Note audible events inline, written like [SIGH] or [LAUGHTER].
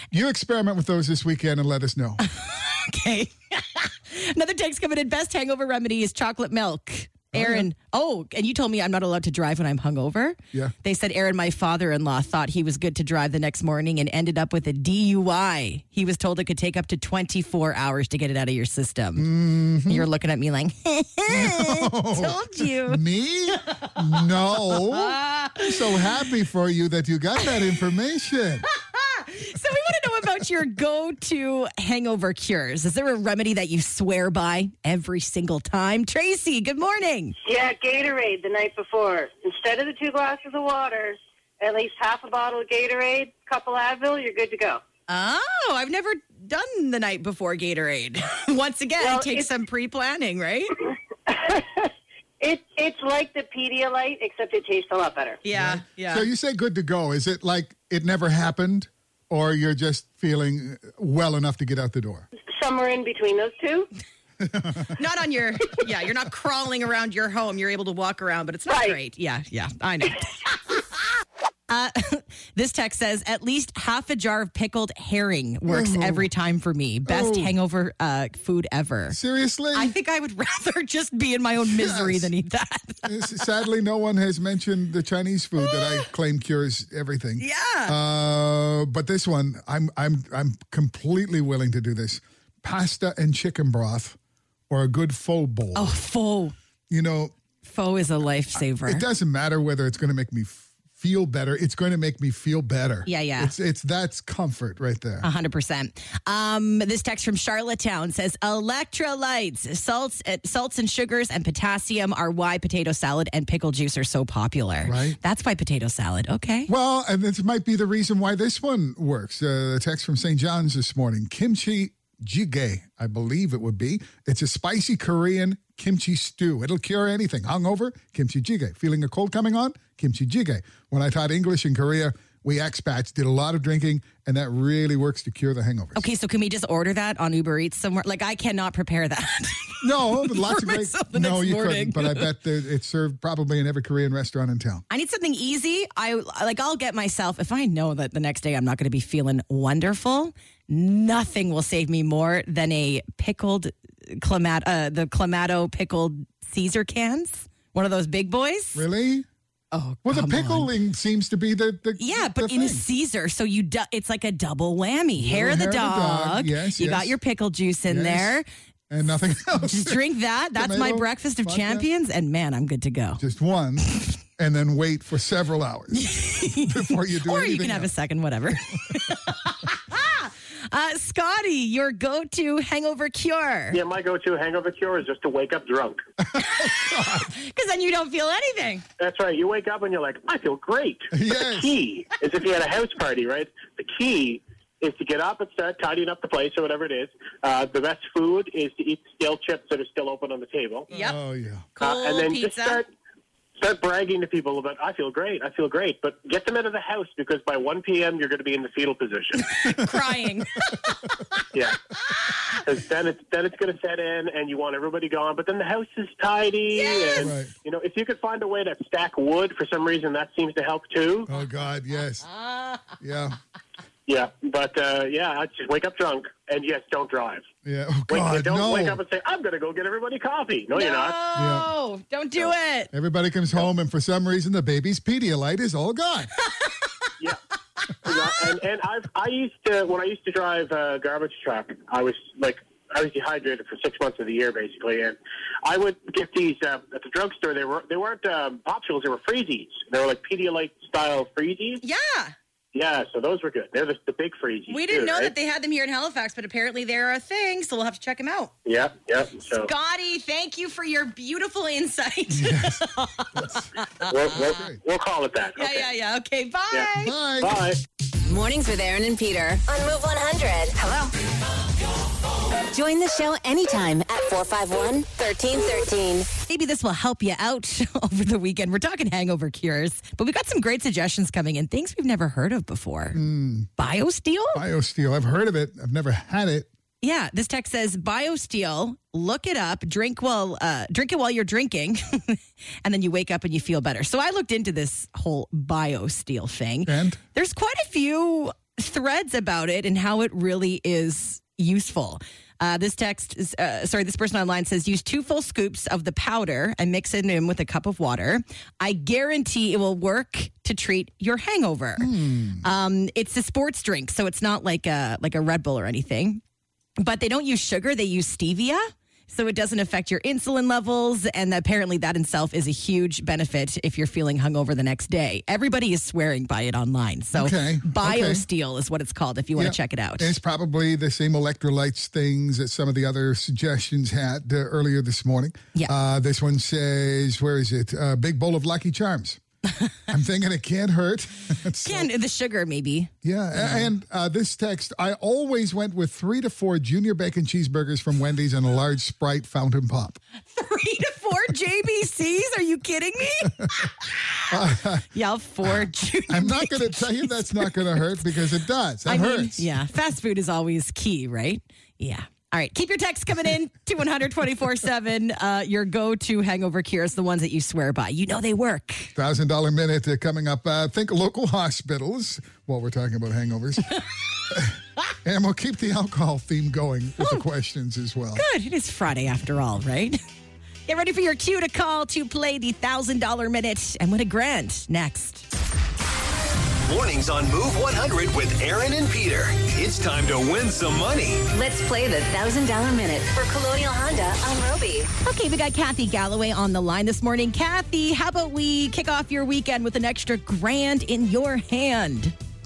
You experiment with those this weekend and let [LAUGHS] us know. Okay. [LAUGHS] Another text coming in. Best hangover remedy is chocolate milk. Aaron, oh, and you told me I'm not allowed to drive when I'm hungover. Yeah. They said Aaron, my father in law, thought he was good to drive the next morning and ended up with a DUI. He was told it could take up to 24 hours to get it out of your system. You're looking at me like, [LAUGHS] told you. Me? No. I'm so happy for you that you got that information. So we want to know about your go-to hangover cures. Is there a remedy that you swear by every single time? Tracy, good morning. Yeah, Gatorade the night before. Instead of the two glasses of water, at least half a bottle of Gatorade, couple Advil, you're good to go. Oh, I've never done the night before Gatorade. [LAUGHS] Once again, Well, take it's- some pre-planning, right? It, it's like the Pedialyte, except it tastes a lot better. Yeah, yeah. So you say good to go. Is it like it never happened, or you're just feeling well enough to get out the door? Somewhere in between those two. not on your. Yeah, you're not crawling around your home. You're able to walk around, but it's not Right. great. Yeah, yeah. I [LAUGHS] know. Uh, [LAUGHS] this text says at least half a jar of pickled herring works every time for me. Best Oh. hangover uh, food ever. Seriously? I think I would [LAUGHS] rather just be in my own misery Yes. than eat that. [LAUGHS] Sadly, no one has mentioned the Chinese food that I claim cures everything. Yeah. Uh, but this one, I'm I'm I'm completely willing to do this. Pasta and chicken broth, or a good faux bowl. oh, faux. You know, Faux is a lifesaver. it doesn't matter whether it's going to make me f- feel better. It's going to make me feel better. Yeah, yeah. It's it's that's comfort right there. hundred percent. Um, this text from Charlottetown says electrolytes, salts, uh, salts and sugars, and potassium are why potato salad and pickle juice are so popular. Right. That's why potato salad. Okay. Well, and this might be the reason why this one works. Uh, a text from St. John's this morning. Kimchi jjigae, I believe it would be. It's a spicy Korean kimchi stew. It'll cure anything. Hungover, kimchi jjigae. Feeling a cold coming on, kimchi jjigae. When I taught English in Korea, we expats did a lot of drinking, and that really works to cure the hangovers. Okay. So can we just order that on Uber Eats somewhere? Like I cannot prepare that. [LAUGHS] No, but lots of For great. myself the No, next you morning. [LAUGHS] couldn't. But I bet that it's served probably in every Korean restaurant in town. I need something easy. I like I'll get myself if I know that the next day I'm not going to be feeling wonderful. Nothing will save me more than a pickled clamato, uh, the clamato pickled Caesar cans One of those big boys? Really? Oh, Well, the come on. pickling seems to be the, the Yeah, but the in thing. Caesar, so you du- it's like a double whammy. Hair of the hair of the dog. dog. Yes, you got yes. your pickle juice in Yes. there. [LAUGHS] and nothing else. [LAUGHS] Just drink that. That's my Tomato, breakfast of vodka. champions, and man, I'm good to go. Just one, and then wait for several [LAUGHS] hours before you do Or anything. you can have a else. second, [LAUGHS] whatever. uh, Scotty, your go-to hangover cure, because Yeah, my go-to hangover cure is just to wake up drunk. then you don't feel anything. That's right. You wake up and you're like, I feel great. But the Yes. key is if you had a house party, right? The key is to get up and start tidying up the place or whatever it is. Uh, the best food is to eat stale chips that are still open on the table. Yep, Oh yeah. cold Uh, and then pizza. just start start bragging to people about I feel great, I feel great, but get them out of the house because by 1 p.m. you're going to be in the fetal [LAUGHS] position. [LAUGHS] crying. yeah. 'Cause then it's then it's going to set in and you want everybody gone, but then the house is tidy Yes. and Right. you know, if you could find a way to stack wood for some reason that seems to help too. Oh God. [LAUGHS] Yes. Yeah. Yeah, but uh, yeah, I just wake up drunk, and yes, don't drive. Yeah. Oh Wait, God. don't no. wake up and say, "I'm going to go get everybody coffee." No, you're not. no, don't do it. Everybody comes home, and for some reason, the baby's Pedialyte is all [LAUGHS] gone. Yeah. Yeah, and and I've I used to when I used to drive a garbage truck, I was like I was dehydrated for six months of the year basically, and I would get these uh, at the drugstore. They were they weren't um, popsicles, they were freezies. They were like Pedialyte style freezies. Yeah, Yeah, so those were good. They're the, the big freezies. we didn't too, know right? that they had them here in Halifax, but apparently they're a thing. So we'll have to check them out. Yeah, yeah. So Scotty, thank you for your beautiful insight. [LAUGHS] we'll, we'll, we'll call it that. Uh-uh. Yeah, okay. yeah, yeah. Okay, bye. Yeah. Bye. Bye. Mornings with Aaron and Peter on Move 100. Hello. Join the show anytime at 451 1313. Maybe this will help you out [LAUGHS] over the weekend. We're talking hangover cures, but we got some great suggestions coming in, things we've never heard of before. BioSteel? BioSteel. I've heard of it. I've never had it. Yeah, this text says BioSteel. Look it up. Drink while uh, drink it while you're drinking, [LAUGHS] and then you wake up and you feel better. So I looked into this whole BioSteel thing. And? there's quite a few threads about it and how it really is useful. Uh, this text is uh, sorry. This person online says use two full scoops of the powder and mix it in with a cup of water. I guarantee it will work to treat your hangover. Um, it's a sports drink, so it's not like a like a Red Bull or anything but they don't use sugar, they use stevia. So it doesn't affect your insulin levels. And apparently, that in itself is a huge benefit if you're feeling hungover the next day. Everybody is swearing by it online. So, Okay, okay. BioSteel is what it's called if you want Yeah. to check it out. It's probably the same electrolytes things that some of the other suggestions had uh, earlier this morning. Yeah. Uh, this one says, where is it? Uh, big bowl of Lucky [LAUGHS] Charms. I'm thinking it can't hurt. [LAUGHS] So- Again, the sugar, maybe. [LAUGHS] yeah. a- And uh, this text I always went with three to four junior bacon cheeseburgers from Wendy's and a large Sprite fountain pop. Three to four JBCs? Are you kidding [LAUGHS] me? yeah, four junior. I'm not going to tell you that's not going to hurt because it does. That I mean, hurts. yeah, fast food is always key, right? Yeah. All right, keep your texts coming in to 124 7. Uh, your go to hangover cures, the ones that you swear by. You know they work. Thousand dollar minute uh, coming up. Uh, think local hospitals while we're talking about hangovers. and we'll keep the alcohol theme going with the questions as well. Good. It is Friday after all, right? Get ready for your cue to call to play the $1,000 minute and win a grand next. Mornings on Move 100 with Aaron and Peter. It's time to win some money. Let's play the $1,000 minute for Colonial Honda on Roby. Okay, we got Kathy Galloway on the line this morning. Kathy, how about we kick off your weekend with an extra grand in your hand?